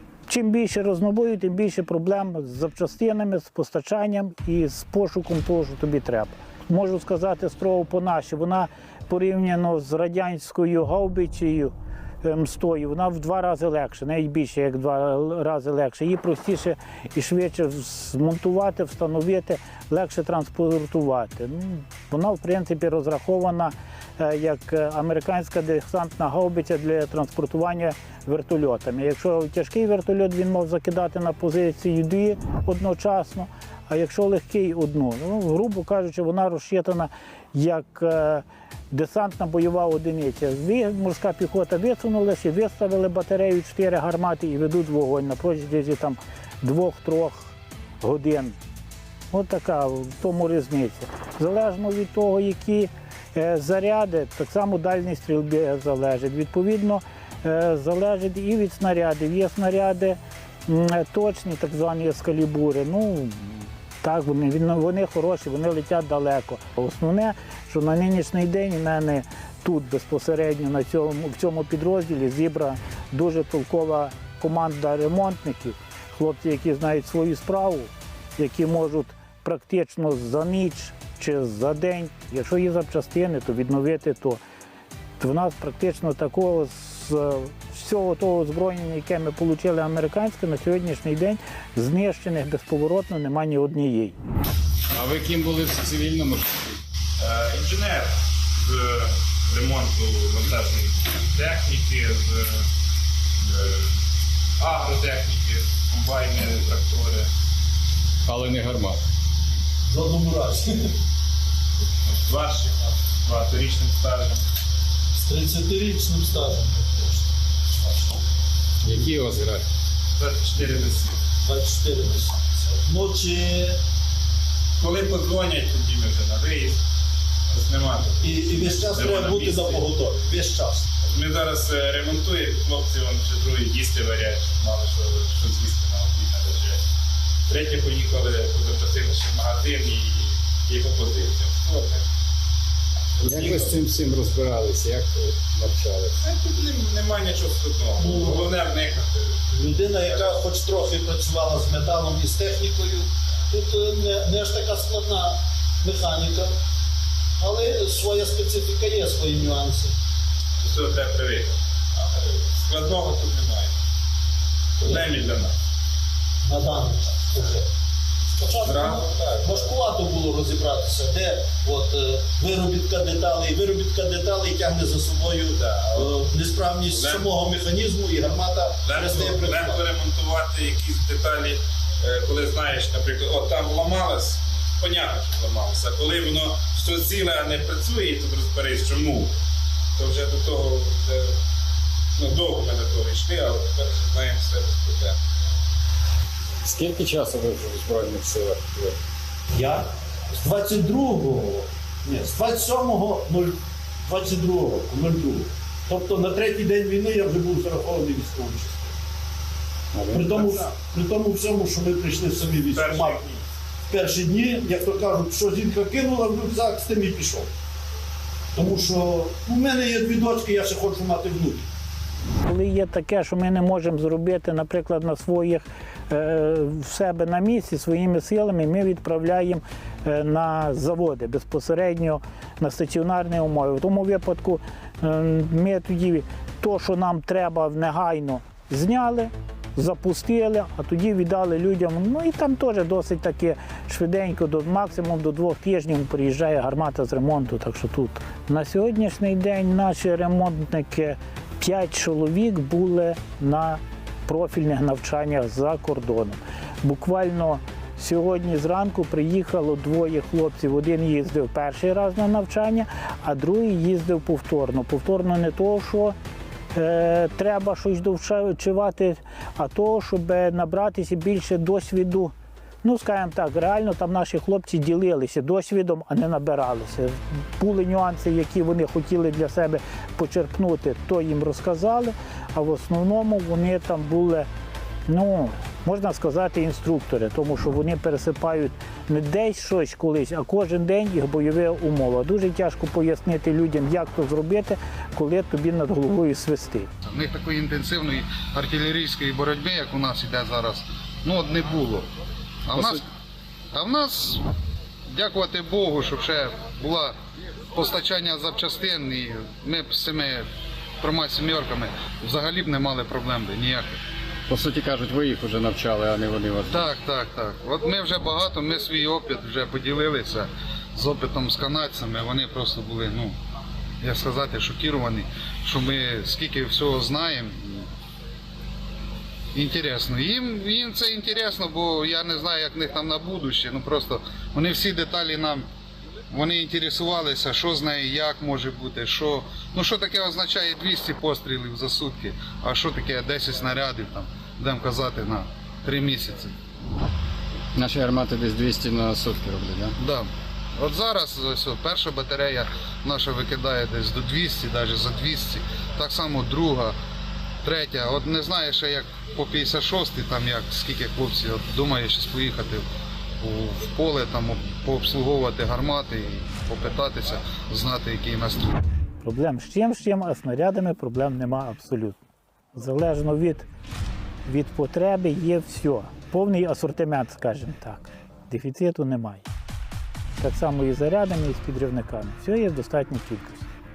чим більше рознобою, тим більше проблем з запчастинами, з постачанням і з пошуком того, що тобі треба. Можу сказати строго по нашій, вона порівняно з радянською гаубичею М100, вона в два рази легше, навіть більше, як два рази легше. Її простіше і швидше змонтувати, встановити, легше транспортувати. Ну, вона, в принципі, розрахована е, як е, американська десантна гаубиця для транспортування вертольотами. Якщо тяжкий вертольот, він мав закидати на позиції дві одночасно, а якщо легкий одну. Ну, грубо кажучи, вона розчитана як е, десантна бойова одиниця. Морська піхота висунулася, виставили батарею 4 гармати і ведуть вогонь на протязі там двох-трьох годин. От така в тому різниця. Залежно від того, які е, заряди, так само дальність стрільби залежить. Відповідно, е, залежить і від снарядів. Є снаряди точні, так звані ескалібури. Ну, так, вони, вони хороші, вони летять далеко. Основне, що на нинішній день у мене тут безпосередньо на цьому, в цьому підрозділі зібрана дуже толкова команда ремонтників, хлопці, які знають свою справу, які можуть практично за ніч чи за день, якщо є запчастини, то відновити. То в нас практично такого з всього того озброєння, яке ми отримали американське, на сьогоднішній день знищених безповоротно немає ні однієї. А ви ким були в цивільному житті? Е, інженер з ремонту вантажної техніки, з е, агротехніки, комбайни, трактори. Але не гармат. В жодному разі. З багаторічним стажем. З 30-річним стажем. Які у вас графіки? 24 весни. 24 місяці. Ну чи Коли подзвонять, тоді ми вже на виїзд. Тут. і, і весь час треба вона бути місце? на поготові. Весь час. Ми зараз е, ремонтуємо, хлопці вон вже другий їсти варять, мало що, що з'їсти на обід на вечерю. Третє поїхали, запросили ще в магазин і, і по позиціям. Як ви з цим всім розбиралися? Як ви навчалися? Це тут нем- немає нічого складного. Ну, Головне вникати. Людина, яка хоч трохи працювала з металом і з технікою, тут е, не, не аж така складна механіка, але своя специфіка є, свої нюанси. До цього треба. Складного тут немає. Принаймні для нас. На даний час. Спочатку важкувато було розібратися, де от, е, виробітка деталей. Виробітка деталей тягне за собою е, несправність Легко. самого механізму і гармата перестає Легко, працювати. ремонтувати якісь деталі, е, коли знаєш, наприклад, от там ламалось, понятно, що ламалося. А коли воно все ціле, а не працює, і тут розберись, чому, то вже до того вже, ну, довго ми до того йшли, але тепер вже знаємо все проблем. Скільки часу ви вже в Збройних силах? Я з 22-го, ні, з 27-го 22 року, 02. Тобто на третій день війни я вже був зарахований військовим частиною. При тому, при тому всьому, що ми прийшли самі військомат в перші дні, як то кажуть, що жінка кинула в рюкзак, з тим і пішов. Тому що у мене є дві дочки, я ще хочу мати внуків. Коли є таке, що ми не можемо зробити, наприклад, на своїх е, в себе на місці своїми силами, ми відправляємо е, на заводи безпосередньо на стаціонарні умови. В тому випадку е, ми тоді то, що нам треба негайно зняли. Запустили, а тоді віддали людям. Ну і там теж досить таки швиденько, до максимум до двох тижнів приїжджає гармата з ремонту. Так що тут на сьогоднішній день наші ремонтники П'ять чоловік були на профільних навчаннях за кордоном. Буквально сьогодні зранку приїхало двоє хлопців. Один їздив перший раз на навчання, а другий їздив повторно. Повторно не того, що е, треба щось довчувати, а того, щоб набратися більше досвіду. Ну, скажімо так, реально там наші хлопці ділилися досвідом, а не набиралися. Були нюанси, які вони хотіли для себе почерпнути, то їм розказали, а в основному вони там були, ну, можна сказати, інструктори, тому що вони пересипають не десь щось колись, а кожен день їх бойові умови. Дуже тяжко пояснити людям, як то зробити, коли тобі над головою свистить. У них такої інтенсивної артилерійської боротьби, як у нас іде зараз, ну от не було. А в нас, а в нас, дякувати Богу, щоб ще було постачання запчастин, і ми з цими трьома сімерками взагалі б не мали проблем ніяких. По суті кажуть, ви їх вже навчали, а не вони вас. Так, так, так. От ми вже багато, ми свій опит вже поділилися з опитом з канадцями. Вони просто були, ну, як сказати, шокіровані, що ми скільки всього знаємо. Інтересно. Їм, їм це інтересно, бо я не знаю, як в них там на будуще. Ну просто вони всі деталі нам вони інтересувалися, що з нею, як може бути, що, ну що таке означає 200 пострілів за сутки, а що таке 10 снарядів, там, будемо казати, на 3 місяці. Наші гармати десь 200 на сутки роблять, так? Да. От зараз ось, перша батарея наша викидає десь до 200, навіть за 200. Так само друга, третя. От не знаю ще як по 56 там як скільки хлопців от, думає щось поїхати в поле, там пообслуговувати гармати і попитатися, знати, який настрій. Проблем з чим, з чим, а снарядами проблем нема абсолютно. Залежно від, від потреби є все. Повний асортимент, скажімо так. Дефіциту немає. Так само і з зарядами, і з підривниками. Все є в достатній кількості.